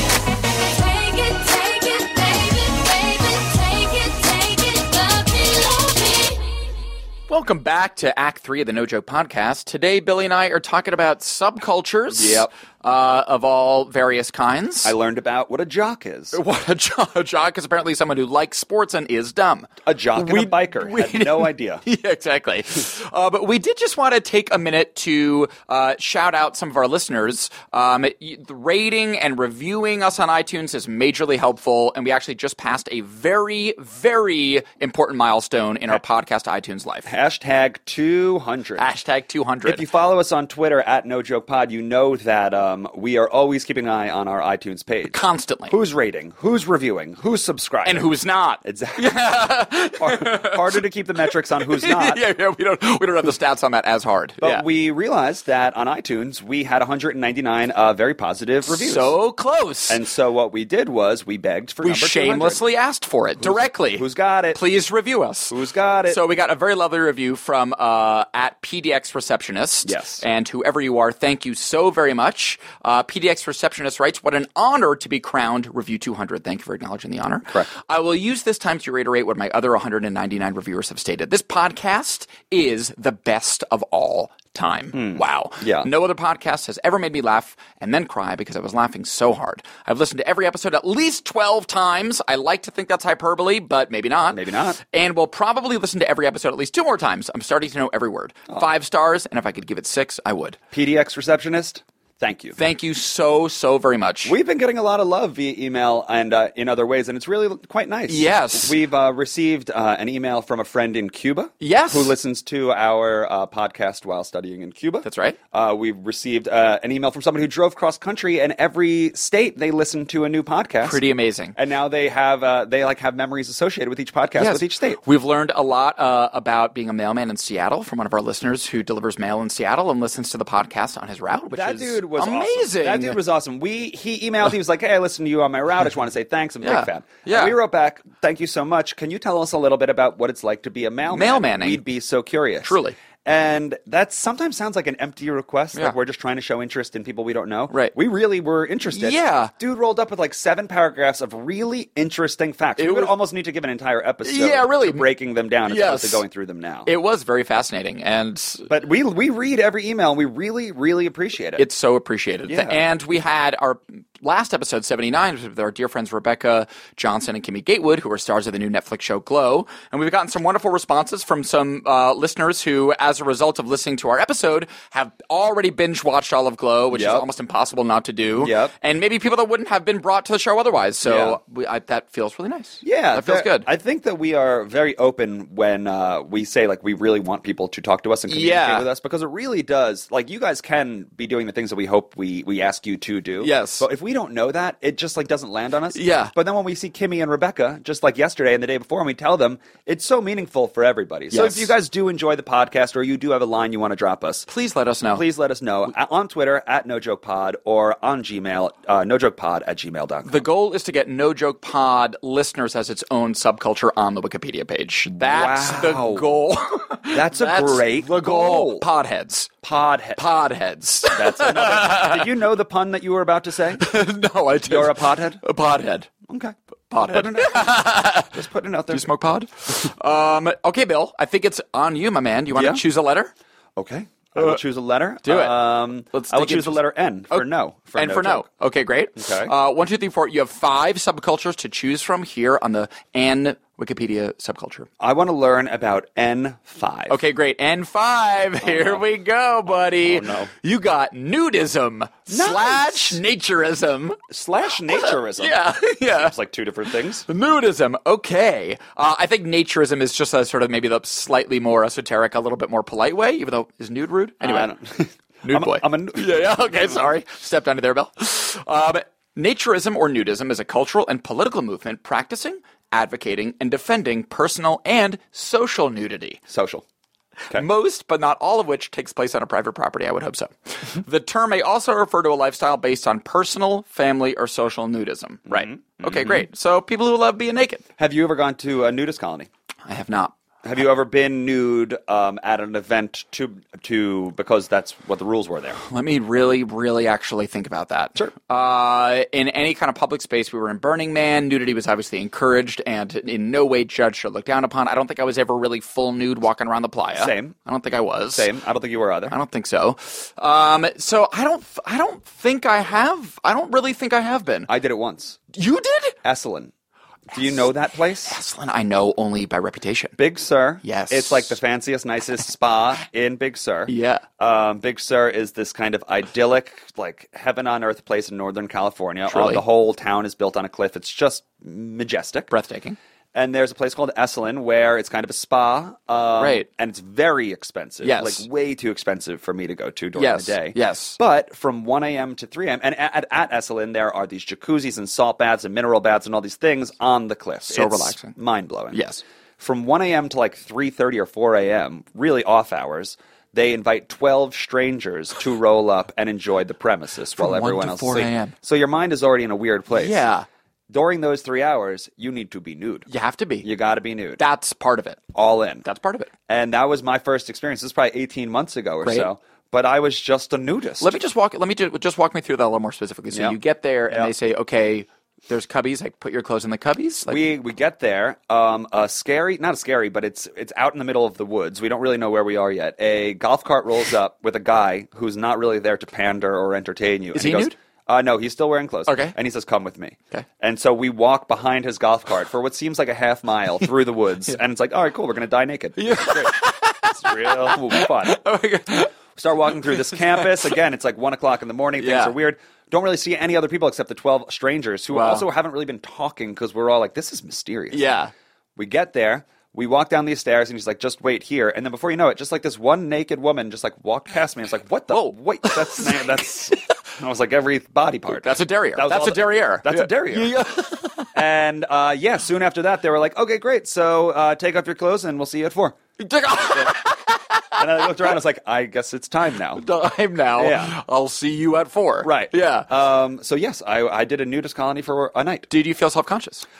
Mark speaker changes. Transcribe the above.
Speaker 1: Take it, take it, baby, baby, take it, take it, love me, love me.
Speaker 2: Welcome back to Act Three of the No Joke Podcast. Today, Billy and I are talking about subcultures
Speaker 3: Yep.
Speaker 2: uh, of all various kinds.
Speaker 3: I learned about what a jock is.
Speaker 2: what a jo- a jock is apparently someone who likes sports and is dumb.
Speaker 3: A jock and
Speaker 2: We-
Speaker 3: a biker.
Speaker 2: we
Speaker 3: Had no idea.
Speaker 2: yeah, exactly. Uh, but we did just want to take a minute to uh, shout out some of our listeners. Um, y- the rating and reviewing us on iTunes is majorly helpful, and we actually just passed a very, very important milestone in our podcast iTunes life.
Speaker 3: Hashtag 200.
Speaker 2: Hashtag 200.
Speaker 3: If you follow us on Twitter at No Joke Pod, you know that um, we are always keeping an eye on our iTunes page.
Speaker 2: Constantly.
Speaker 3: Who's rating? Who's reviewing? Who's subscribing?
Speaker 2: and who's not?
Speaker 3: Exactly. Har- harder to keep the metrics on who's not.
Speaker 2: yeah, yeah, we don't we don't have the stats on that as hard.
Speaker 3: But
Speaker 2: yeah.
Speaker 3: we realized that on iTunes we had 199 uh, very positive reviews.
Speaker 2: so close.
Speaker 3: and so what we did was we begged for
Speaker 2: we
Speaker 3: number 200.
Speaker 2: shamelessly asked for it directly.
Speaker 3: Who's got it?
Speaker 2: Please review us.
Speaker 3: Who's got it?
Speaker 2: So we got a very lovely review from uh, at PDX Receptionist.
Speaker 3: Yes.
Speaker 2: And whoever you are, thank you so very much. Uh, PDX Receptionist writes, "What an honor to be crowned Review 200. Thank you for acknowledging the honor.
Speaker 3: Correct.
Speaker 2: I will use this time to reiterate what my other 199 reviewers have stated. This podcast is the best of all." Time. Wow.
Speaker 3: Hmm. Yeah.
Speaker 2: No other podcast has ever made me laugh and then cry because I was laughing so hard. I've listened to every episode at least 12 times. I like to think that's hyperbole, but maybe not.
Speaker 3: Maybe not.
Speaker 2: And will probably listen to every episode at least two more times. I'm starting to know every word. Five stars, and if I could give it six, I would.
Speaker 3: PDX receptionist. Thank you.
Speaker 2: Thank you so, so very much.
Speaker 3: We've been getting a lot of love via email and uh, in other ways, and it's really quite nice.
Speaker 2: Yes.
Speaker 3: We've uh, received uh, an email from a friend in Cuba.
Speaker 2: Yes.
Speaker 3: Who listens to our uh, podcast while studying in Cuba.
Speaker 2: That's right.
Speaker 3: Uh, we've received uh, an email from someone who drove cross country, and every state they listened to a new podcast.
Speaker 2: Pretty amazing.
Speaker 3: And now they have uh, they like have memories associated with each podcast
Speaker 2: Yes.
Speaker 3: with each state.
Speaker 2: We've learned a lot uh, about being a mailman in Seattle from one of our listeners who delivers mail in Seattle and listens to the podcast on his route, which
Speaker 3: That
Speaker 2: is
Speaker 3: dude was awesome.
Speaker 2: amazing.
Speaker 3: That dude was awesome. We he emailed. He was like, "Hey, I listened to you on my route. I just want to say thanks. I'm a
Speaker 2: Yeah.
Speaker 3: big fan."
Speaker 2: Yeah.
Speaker 3: And we wrote back, "Thank you so much. Can you tell us a little bit about what it's like to be a mailman?
Speaker 2: Mailmanning.
Speaker 3: We'd be so curious.
Speaker 2: Truly.
Speaker 3: And that sometimes sounds like an empty request,
Speaker 2: Yeah.
Speaker 3: like we're just trying to show interest in people we don't know.
Speaker 2: Right.
Speaker 3: We really were interested.
Speaker 2: Yeah.
Speaker 3: Dude rolled up with like seven paragraphs of really interesting facts.
Speaker 2: It
Speaker 3: we would
Speaker 2: was-
Speaker 3: almost need to give an entire episode.
Speaker 2: Yeah, really.
Speaker 3: to breaking them down as opposed
Speaker 2: Yes.
Speaker 3: to going through them now.
Speaker 2: It was very fascinating, and
Speaker 3: but we we read every email and we really really appreciate it.
Speaker 2: It's so appreciated.
Speaker 3: Yeah.
Speaker 2: And we had our last episode, 79, was with our dear friends Rebecca Johnson and Kimmy Gatewood, who are stars of the new Netflix show Glow. And we've gotten some wonderful responses from some uh, listeners who, as a result of listening to our episode, have already binge watched all of Glow, which
Speaker 3: Yep.
Speaker 2: is almost impossible not to do.
Speaker 3: Yep.
Speaker 2: And maybe people that wouldn't have been brought to the show otherwise. So
Speaker 3: Yeah.
Speaker 2: we, I, that feels really nice.
Speaker 3: Yeah,
Speaker 2: That feels
Speaker 3: there-
Speaker 2: good.
Speaker 3: I think that we are very open when uh, we say like we really want people to talk to us and communicate
Speaker 2: Yeah.
Speaker 3: with us because it really does. Like you guys can be doing the things that we hope we we ask you to do.
Speaker 2: Yes.
Speaker 3: but if we don't know that, it just like doesn't land on us.
Speaker 2: Yeah.
Speaker 3: But then when we see Kimmy and Rebecca, just like yesterday and the day before, and we tell them, it's so meaningful for everybody. So
Speaker 2: Yes.
Speaker 3: if you guys do enjoy the podcast or you do have a line you want to drop us,
Speaker 2: Please let us know.
Speaker 3: please let us know at- on Twitter at NoJokePod or on Gmail, uh, NoJokePod at gmail.com.
Speaker 2: The goal is to get No Joke Pod listeners as its own subculture on the Wikipedia page. That's
Speaker 3: Wow.
Speaker 2: the goal.
Speaker 3: That's a great
Speaker 2: the goal.
Speaker 3: goal.
Speaker 2: Podheads.
Speaker 3: Pod.
Speaker 2: Podheads.
Speaker 3: That's another. Did you know the pun that you were about to say?
Speaker 2: no, I did.
Speaker 3: You're a podhead?
Speaker 2: A podhead.
Speaker 3: Okay.
Speaker 2: Podhead.
Speaker 3: Just putting it out there.
Speaker 2: You smoke pod? um, okay, Bill. I think it's on you, my man. Do you want
Speaker 3: Yeah.
Speaker 2: to choose a letter?
Speaker 3: Okay. I will choose a letter.
Speaker 2: do it.
Speaker 3: Um,
Speaker 2: Let's
Speaker 3: I will
Speaker 2: dig
Speaker 3: choose
Speaker 2: into-
Speaker 3: the letter N for no. For
Speaker 2: Oh, and
Speaker 3: no
Speaker 2: for
Speaker 3: joke.
Speaker 2: no. Okay, great.
Speaker 3: Okay.
Speaker 2: Uh, one, two, three, four. You have five subcultures to choose from here on the N Wikipedia subculture.
Speaker 3: I want to learn about N5.
Speaker 2: Okay, great. N5. Here we go, buddy.
Speaker 3: Oh, no.
Speaker 2: You got nudism slash naturism.
Speaker 3: Slash naturism.
Speaker 2: Yeah, yeah.
Speaker 3: It's like two different things.
Speaker 2: Nudism. Okay. Uh, I think naturism is just a sort of maybe the slightly more esoteric, a little bit more polite way, even though is nude rude? Anyway.
Speaker 3: I don't-
Speaker 2: Nude
Speaker 3: I'm a-
Speaker 2: boy.
Speaker 3: I'm a nu-
Speaker 2: yeah, yeah. Okay, sorry. Stepped onto their bell. Um, naturism or nudism is a cultural and political movement practicing, advocating, and defending personal and social nudity.
Speaker 3: Social. Okay.
Speaker 2: Most, but not all of which takes place on a private property, I would hope so.
Speaker 3: Mm-hmm.
Speaker 2: the term may also refer to a lifestyle based on personal, family, or social nudism.
Speaker 3: Mm-hmm.
Speaker 2: Right. Okay, great. So people who love being naked.
Speaker 3: Have you ever gone to a nudist colony?
Speaker 2: I have not.
Speaker 3: Have you ever been nude um, at an event to to because that's what the rules were there?
Speaker 2: Let me really, really actually think about that.
Speaker 3: Sure.
Speaker 2: Uh, in any kind of public space, we were in Burning Man. Nudity was obviously encouraged and in no way judged or looked down upon. I don't think I was ever really full nude walking around the playa.
Speaker 3: Same.
Speaker 2: I don't think I was.
Speaker 3: Same. I don't think you were either.
Speaker 2: I don't think so. Um, so I don't. I don't think I have. I don't really think I have been.
Speaker 3: I did it once.
Speaker 2: You did?
Speaker 3: Esalen. Do you know that place?
Speaker 2: Esalen, I know only by reputation.
Speaker 3: Big Sur.
Speaker 2: Yes.
Speaker 3: It's like the fanciest, nicest spa in Big Sur.
Speaker 2: Yeah.
Speaker 3: Um, Big Sur is this kind of idyllic, like heaven on earth place in Northern California. Uh,
Speaker 2: Truly.
Speaker 3: the whole town is built on a cliff. It's just majestic.
Speaker 2: Breathtaking.
Speaker 3: And there's a place called Esalen where it's kind of a spa. Um,
Speaker 2: Right.
Speaker 3: And it's very expensive.
Speaker 2: Yes.
Speaker 3: Like way too expensive for me to go to during
Speaker 2: Yes,
Speaker 3: the day.
Speaker 2: yes.
Speaker 3: But from 1 a.m. to 3 a.m. and at, at Esalen, there are these jacuzzis and salt baths and mineral baths and all these things on the cliff.
Speaker 2: So
Speaker 3: It's
Speaker 2: relaxing.
Speaker 3: Mind blowing.
Speaker 2: Yes.
Speaker 3: From 1 a.m. to like 3.30 or 4 a.m., really off hours, they invite 12 strangers to roll up and enjoy the premises while
Speaker 2: 1
Speaker 3: everyone
Speaker 2: to
Speaker 3: else
Speaker 2: 4
Speaker 3: is asleep.
Speaker 2: a.m..
Speaker 3: So your mind is already in a weird place.
Speaker 2: Yeah.
Speaker 3: During those three hours, you need to be nude.
Speaker 2: You have to be.
Speaker 3: You got to be nude.
Speaker 2: That's part of it.
Speaker 3: all in.
Speaker 2: That's part of it.
Speaker 3: and that was my first experience. This was probably 18 months ago or
Speaker 2: Right.
Speaker 3: so. But I was just a nudist.
Speaker 2: Let me just walk. Let me ju- just walk me through that a little more specifically. So
Speaker 3: Yeah.
Speaker 2: you get there and
Speaker 3: Yeah.
Speaker 2: they say, "Okay, there's cubbies. Like, put your clothes in the cubbies." Like,
Speaker 3: we we get there. Um, a scary, not a scary, but it's it's out in the middle of the woods. We don't really know where we are yet. A golf cart rolls up with a guy who's not really there to pander or entertain you. Is
Speaker 2: he nude?
Speaker 3: Uh, no, he's still wearing clothes.
Speaker 2: Okay.
Speaker 3: and he says, "Come with me."
Speaker 2: Okay.
Speaker 3: and so we walk behind his golf cart for what seems like a half mile through the woods, and it's like, "All right, cool, we're gonna die naked." Yeah, it's real fun.
Speaker 2: Oh
Speaker 3: Start walking through this campus again. It's like one o'clock in the morning. Things
Speaker 2: Yeah.
Speaker 3: are weird. Don't really see any other people except the twelve strangers who
Speaker 2: Wow.
Speaker 3: also haven't really been talking because we're all like, "This is mysterious."
Speaker 2: yeah.
Speaker 3: We get there. We walk down these stairs, and he's like, "Just wait here." And then before you know it, just like this one naked woman just like walked past me. It's like, "What the?
Speaker 2: Whoa.
Speaker 3: Wait, that's man, that's." And I was like, "Every body part."
Speaker 2: That's a derriere.
Speaker 3: That was
Speaker 2: That's
Speaker 3: all
Speaker 2: a derriere.
Speaker 3: That's
Speaker 2: Yeah.
Speaker 3: a derriere. and uh, yeah, soon after that, they were like, "Okay, great. So uh, take off your clothes, and we'll see you at four. And I looked around. I was like, "I guess it's time now."
Speaker 2: Time now.
Speaker 3: Yeah.
Speaker 2: I'll see you at four.
Speaker 3: Right.
Speaker 2: Yeah.
Speaker 3: Um, so yes, I, I did a nudist colony for a night.
Speaker 2: Did you feel self conscious?